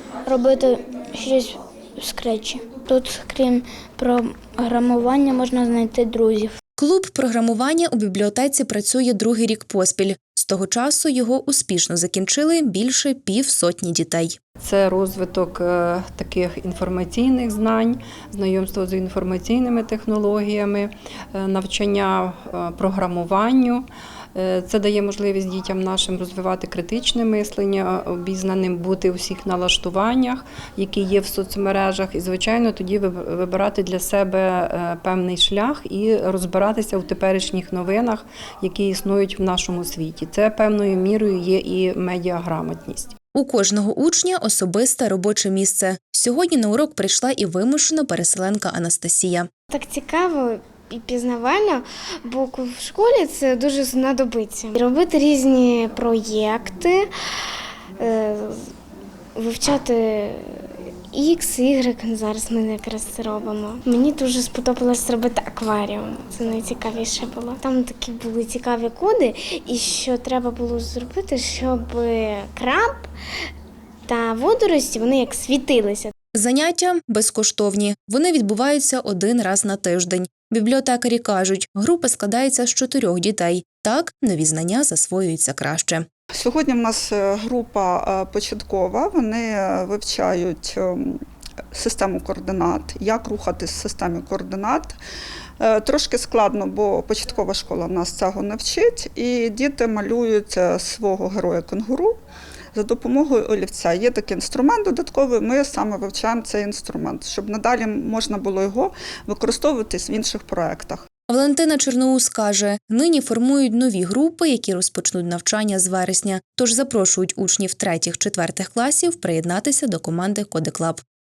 робити щось в скретчі. Тут, крім програмування, можна знайти друзів. Клуб програмування у бібліотеці працює другий рік поспіль. З того часу його успішно закінчили більше півсотні дітей. Це розвиток е, таких інформаційних знань, знайомство з інформаційними технологіями, е, навчання е, програмуванню. Е, Це дає можливість дітям нашим розвивати критичне мислення, обізнаним бути у всіх налаштуваннях, які є в соцмережах, і звичайно тоді виб- вибирати для себе е, певний шлях і розбиратися в теперішніх новинах, які існують в нашому світі. Це певною мірою є і медіаграмотність. У кожного учня особисте робоче місце. Сьогодні на урок прийшла і вимушена переселенка Анастасія. Так цікаво і пізнавально, бо в школі це дуже знадобиться. Робити різні проєкти, е, вивчати X, Y, зараз ми якраз це робимо. Мені дуже сподобалось робити акваріум. Це найцікавіше було. Там такі були цікаві коди, і що треба було зробити, щоб краб та водорості вони як світилися. Заняття безкоштовні. Вони відбуваються один раз на тиждень. Бібліотекарі кажуть, група складається з чотирьох дітей. Так нові знання засвоюються краще. Сьогодні в нас е, група е, початкова. Вони е, вивчають ем, систему координат, як рухатись в системі координат. Трошки складно, бо початкова школа в нас цього не вчить, і діти малюють свого героя кенгуру за допомогою олівця. Є такий інструмент додатковий. Ми саме вивчаємо цей інструмент, щоб надалі можна було його використовувати в інших проєктах. Валентина Черноус каже, нині формують нові групи, які розпочнуть навчання з вересня, тож запрошують учнів третіх-четвертих класів приєднатися до команди Кодеклаб.